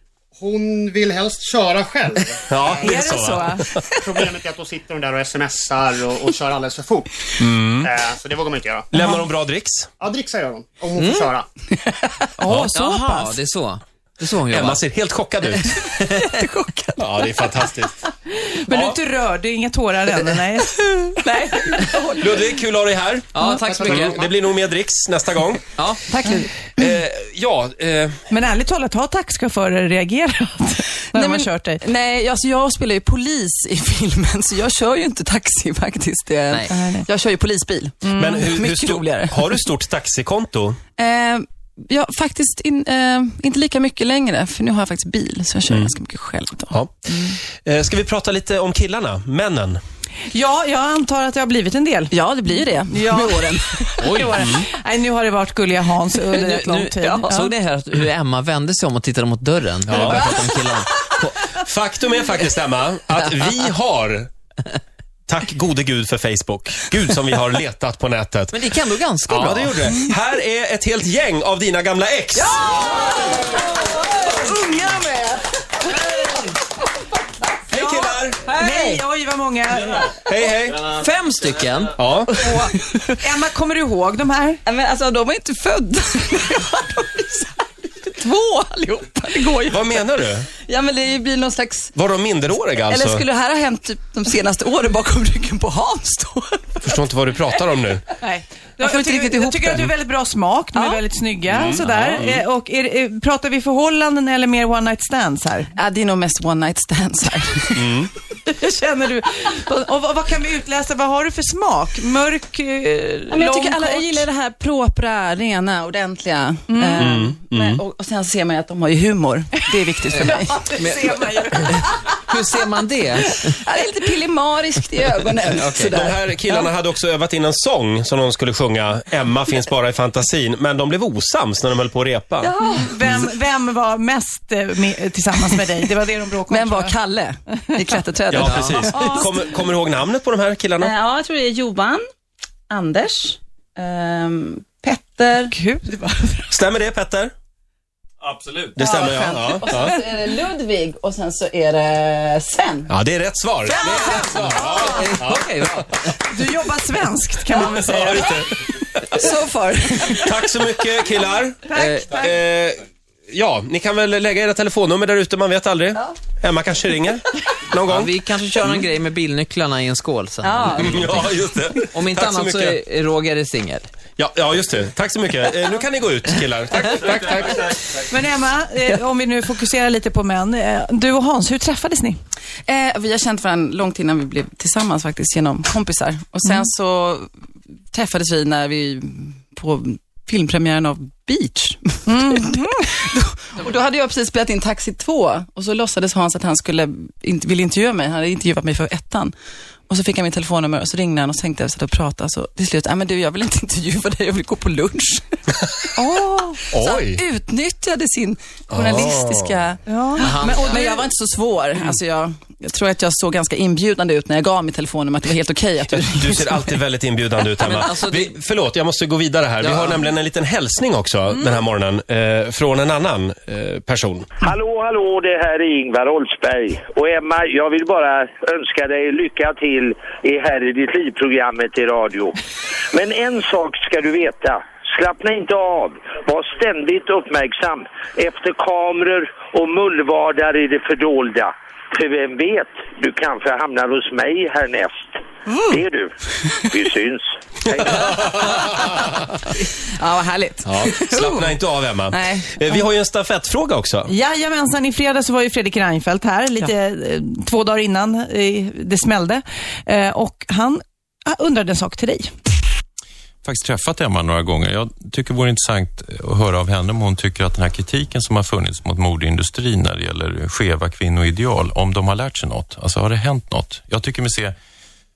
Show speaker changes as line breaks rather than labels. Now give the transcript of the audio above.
Hon vill helst köra själv.
Ja,
Är det så?
va?
Problemet är att då sitter hon där och smsar och, och kör alldeles för fort. Eh, så det vågar man inte göra.
Lämnar hon bra dricks?
Ja, dricksa gör hon. Om hon får köra.
Åh, så
Jaha,
pass.
det är så. Det är så hon
Emma
jobbar.
ser helt chockad ut.
Jättechockad.
Ja, det är fantastiskt.
Men du är inte rörd, det är inga tårar än? Nej. nej.
Ludvig, kul att ha dig här.
Ja, tack så mycket.
Det blir nog mer dricks nästa gång.
Ja.
Tack
Eh, ja, eh,
Men ärligt talat, har taxichaufförer reagerat när de har kört dig?
Nej, alltså jag spelar ju polis i filmen, så jag kör ju inte taxi faktiskt. Det,
Nej.
Nej, Mm. nej.
Jag kör ju polisbil.
men hur, hur
mycket roligare.
har du stort taxikonto?
Eh, ja, faktiskt in, eh, inte lika mycket längre, för nu har jag faktiskt bil, så jag kör ganska mycket själv. Då.
Ja. Eh, ska vi prata lite om killarna, männen?
Ja, jag antar att det har blivit en del.
Ja, det blir ju det
Ja.
med åren.
Det var det. Nej, nu har det varit gulliga Hans under
Nu,
rätt lång
nu,
tid.
ja. Såg ni här att hur Emma vände sig om och tittade mot dörren? när vi började prata om killarna?
Faktum är faktiskt, Emma, att vi har Tack gode gud för Facebook. Gud som vi har letat på nätet.
Men det gick ändå ganska bra.
Ja, det gjorde det. Här är ett helt gäng av dina gamla ex.
Unga med!
Hej killar!
Nej, oj vad många.
Hej hej!
Fem stycken.
Ja.
Emma, kommer du ihåg de här?
Nej, Men alltså, de var ju inte födda. De är så här- Två allihopa, det går ju.
Vad menar du?
Ja, men det blir någon slags...
Var de minderåriga alltså?
Eller skulle det här ha hänt typ de senaste åren bakom ryggen på Hans då?
Förstår inte vad du pratar om nu.
Nej.
Jag får inte
tycker,
riktigt ihop
jag tycker att du är väldigt bra smak, de är
Ja.
väldigt snygga och sådär. Eh, Och är, eh, pratar vi förhållanden eller mer one night stands här?
Ja, det är nog mest one night stands här.
Känner du? Och vad, vad kan vi utläsa, vad har du för smak? Mörk, eh,
Men jag
lång,
tycker alla
kort?
jag gillar det här propra, rena, ordentliga. Eh, Men, och, och sen ser man ju att de har ju humor. Det är viktigt för mig.
Det ser man ju.
Hur ser man det?
Ja, det är lite pillemariskt i ögonen.
De
sådär.
här killarna hade också övat in en sång som de skulle sjunga, Emma finns bara i fantasin, men de blev osams när de höll på att repa.
Vem, vem var mest eh, med, tillsammans med dig? Det var det de bråkade
Men
om.
var
tror jag.
Kalle i klätterträdet?
Ja, precis. Kommer, kommer du ihåg namnet på de här killarna?
Ja, jag tror det är Johan, Anders, ehm, Petter.
Gud, vad...
Stämmer det Petter?
Absolut.
Det stämmer ja. Ja, ja.
är det Ludvig och sen så är det Sven.
ja det är rätt svar. Det är rätt svar. Ja,
Eh, Okej, bra.
Du jobbar svenskt kan man väl säga.
ja, just det.
So far.
Tack så mycket killar.
Tack, tack.
Eh, ja, ni kan väl lägga era telefonnummer där ute, man vet aldrig. Emma kanske ringer någon
Ja,
gång.
vi kanske kör någon grej med bilnycklarna i en skål sen.
Ja.
Mm. Ja, just det.
Om inte
Tack så
annat så
mycket.
är Roger singel.
Ja, ja, just det. Tack så mycket. Eh, nu kan ni gå ut, killar. Tack, tack, tack.
Men Emma, eh, om vi nu fokuserar lite på män. Eh, du och Hans, hur träffades ni?
Eh, vi har känt varandra långt innan vi blev tillsammans faktiskt, genom kompisar. Och sen så träffades vi när vi, på filmpremiären av Beach. då, och då hade jag precis spelat in Taxi 2 och så låtsades Hans att han skulle, inte, ville intervjua mig, han hade intervjuat mig för ettan. Och så fick han mitt telefonnummer och så ringde han och så tänkte jag satt och pratade så till slut, nej men du jag vill inte intervjua dig, jag vill gå på lunch. Så han
Oj.
utnyttjade sin journalistiska
Ja.
men, och, men jag var inte så svår. Alltså jag, jag tror att jag såg ganska inbjudande ut när jag gav mitt telefonnummer, att det var helt okej att du ringde.
Du ser alltid väldigt inbjudande ut, Emma.
Men alltså, det-
vi, förlåt, jag måste gå vidare här. Vi
Ja.
har nämligen en liten hälsning också den här morgonen eh, från en annan eh, person.
Hallå, hallå, det här är Ingvar Oldsberg. Och Emma, jag vill bara önska dig lycka till i Här i ditt liv-programmet i radio. Men en sak ska du veta. Slappna inte av. Var ständigt uppmärksam efter kameror och mullvardar i det fördolda. För vem vet, du kanske hamnar hos mig härnäst. Det är du. Vi syns. Hej då.
Ja, vad härligt.
Ja, slappna inte av, Emma.
Nej.
Eh, vi har ju en stafettfråga också.
Jajamensan, i fredags så var ju Fredrik Reinfeldt här, lite eh, två dagar innan eh, det smällde. Eh, och han ah, undrade en sak till dig.
faktiskt träffat Emma några gånger. Jag tycker det vore intressant att höra av henne om hon tycker att den här kritiken som har funnits mot modeindustrin när det gäller skeva kvinnoideal, om de har lärt sig något. Alltså har det hänt något? Jag tycker mig se